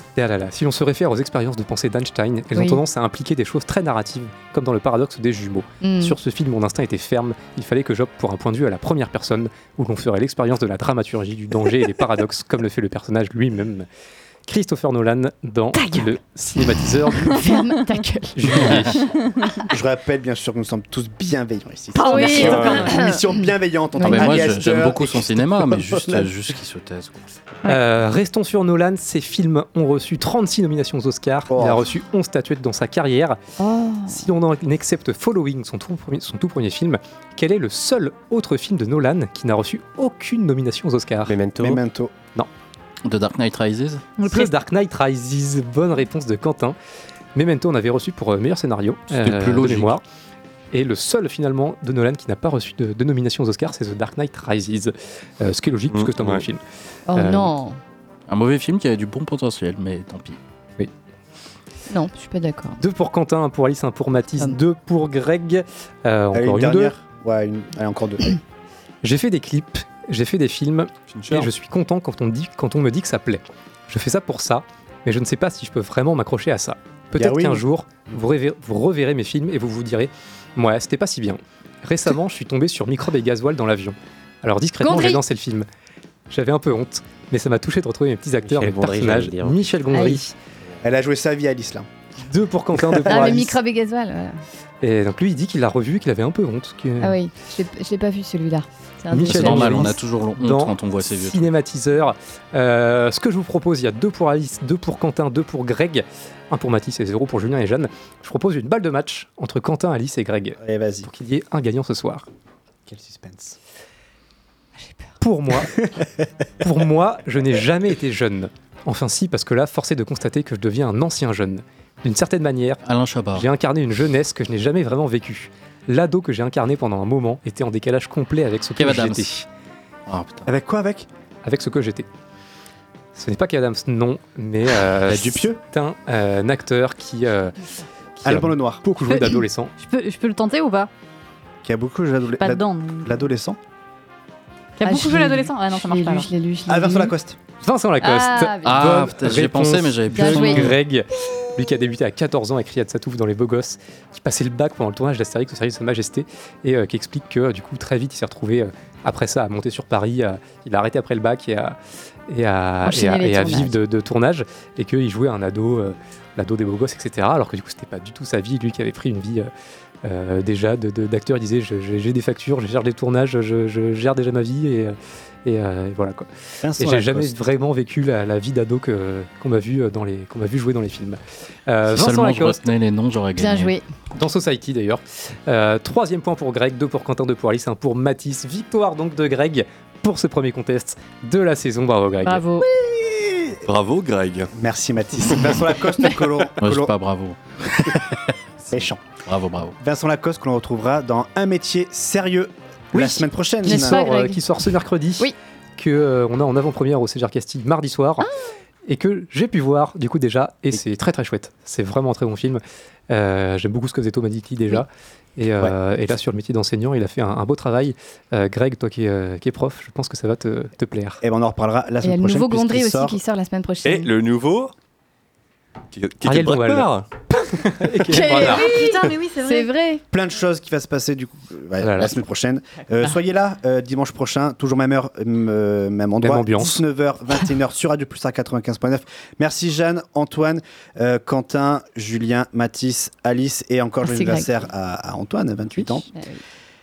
Ah là là, si l'on se réfère aux expériences de pensée d'Einstein, elles Oui. ont tendance à impliquer des choses très narratives, comme dans le paradoxe des jumeaux. Hmm. Sur ce film, mon instinct était ferme, il fallait que j'opte pour un point de vue à la première personne, où l'on ferait l'expérience de la dramaturgie, du danger et des paradoxes, comme le fait le personnage lui-même. Christopher Nolan dans le cinématiseur du Ferme ta gueule. juillet. Je rappelle bien sûr que nous sommes tous bienveillants ici. Ah oui, C'est une Nolan. émission bienveillante entre Ah, mais moi, je- j'aime beaucoup son cinéma, mais juste, juste qu'il se taise. quoi. Euh, restons sur Nolan, ses films ont reçu 36 nominations aux Oscars, Oh. il a reçu 11 statuettes dans sa carrière. Oh. Si l'on en accepte Following, son tout, premier, son tout premier film, quel est le seul autre film de Nolan qui n'a reçu aucune nomination aux Oscars? Memento. Memento. The Dark Knight Rises The Dark Knight Rises, bonne réponse de Quentin. Memento, on avait reçu pour euh, meilleur scénario, C'était euh, plus de logique. mémoire. Et le seul finalement de Nolan qui n'a pas reçu de, de nomination aux Oscars, c'est The Dark Knight Rises. Euh, ce qui est logique, Mmh, puisque c'est un mauvais film. Oh Euh, non. Un mauvais film qui avait du bon potentiel, mais tant pis. Non, je suis pas d'accord. Deux pour Quentin, un pour Alice, un pour Mathis, deux pour Greg. Euh, encore une une, deux. Ouais, une... Allez, encore deux. J'ai fait des clips, j'ai fait des films, Fincher. et je suis content quand on, dit, quand on me dit que ça plaît. Je fais ça pour ça, mais je ne sais pas si je peux vraiment m'accrocher à ça. Peut-être oui. qu'un jour, vous, rever- vous reverrez mes films et vous vous direz Ouais, c'était pas si bien. Récemment, je suis tombé sur Microbe et Gasoil dans l'avion. Alors discrètement, j'ai lancé le film. J'avais un peu honte, mais ça m'a touché de retrouver mes petits acteurs, Michel mes Gondry, personnages. Michel Gondry, Aïe. Elle a joué sa vie, Alice, là. deux pour Quentin, deux pour Ah, Alice. microbe et gasoil. voilà. Et donc lui, il dit qu'il l'a revu, qu'il avait un peu honte. que- Ah oui, je l'ai pas vu celui-là. Michel normal, on a toujours honte dans quand on voit ces vieux. Cinématiseur. Euh, ce que je vous propose, il y a deux pour Alice, deux pour Quentin, deux pour Greg, un pour Mathis et zéro pour Julien et Jeanne. Je propose une balle de match entre Quentin, Alice et Greg Allez, vas-y. pour qu'il y ait un gagnant ce soir. Quel suspense. Pour moi, pour moi, je n'ai jamais été jeune. Enfin si, parce que là, force est de constater que je deviens un ancien jeune. D'une certaine manière, Alain Chabat. j'ai incarné une jeunesse que je n'ai jamais vraiment vécue. L'ado que j'ai incarné pendant un moment était en décalage complet avec ce que j'étais. Putain. Avec quoi, avec? Avec ce que j'étais. Ce n'est pas Kev Adams, non, mais euh, Dupieux? c'est un, euh, un acteur qui, euh, qui a le Noir, beaucoup joué d'adolescent. Je peux, je peux le tenter ou pas? Qui a beaucoup joué Pas l'ad- dedans. l'adolescent? Qui a Ah, beaucoup je joué l'ai l'adolescent Ah non, ça marche pas. lu, alors. je l'ai lu, je l'ai Ah, lu. Lacoste. Vincent Lacoste. Ah. Ah, Bonne putain, j'y ai réponse pensé, mais j'avais plus. Greg, lui qui a débuté à 14 ans, écrit à Satouf dans Les Beaux Gosses, qui passait le bac pendant le tournage d'Astérix au service de Sa Majesté, et euh, qui explique que du coup très vite il s'est retrouvé euh, après ça à monter sur Paris. euh, il a arrêté après le bac et à, et Enchaîner à, les et à tournages. vivre de, de tournage et qu'il jouait un ado, euh, l'ado des beaux gosses, etc. Alors que du coup, c'était pas du tout sa vie, lui qui avait pris une vie. euh, euh, déjà d'acteur, il disait j'ai des factures, je gère des tournages, je, je gère déjà ma vie et, euh, et, euh, et voilà quoi. Vincent Et j'ai jamais vraiment vécu la, la vie d'ado que qu'on m'a vu euh, dans les qu'on m'a vu jouer dans les films. Euh, Si Vincent seulement je Lacoste, retenais les noms, j'aurais gagné. Bien joué. dans Society d'ailleurs. Euh, troisième point pour Greg, deux pour Quentin, deux pour Alice, un pour Mathis. Victoire donc de Greg pour ce premier contest de la saison. Bravo Greg. Bravo. Bravo, Greg. Merci Mathis. Vincent Lacoste, l'on- Moi, je pas bravo. méchant. Bravo, bravo. Vincent Lacoste que l'on retrouvera dans Un métier sérieux la semaine prochaine. qui sort, euh, qui sort ce mercredi, Oui. que euh, on a en avant-première au CGR Casting mardi soir, Ah. et que j'ai pu voir du coup déjà, et c'est très très chouette. C'est vraiment un très bon film. Euh, J'aime beaucoup ce que faisait Thomas Dickey déjà. Et, euh, et là, sur le métier d'enseignant, il a fait un, un beau travail. Euh, Greg, toi qui es, euh, qui es prof, je pense que ça va te, te plaire. Et ben on en reparlera la Et il y a semaine le prochaine. nouveau Gondry aussi sort- qui sort la semaine Et prochaine. le nouveau qui, qui était. Quel- Voilà. oui, Putain, mais oui, c'est c'est vrai. vrai. plein de choses qui va se passer du coup euh, ouais, Voilà. la semaine prochaine. Euh, soyez là euh, dimanche prochain, toujours même heure, euh, même endroit, Même ambiance. 19h, 21h sur Radio Plus 95.9. Merci Jeanne, Antoine, euh, Quentin, Julien, Mathis, Alice et encore Merci, joyeux anniversaire à, à Antoine, 28 ans. Oui.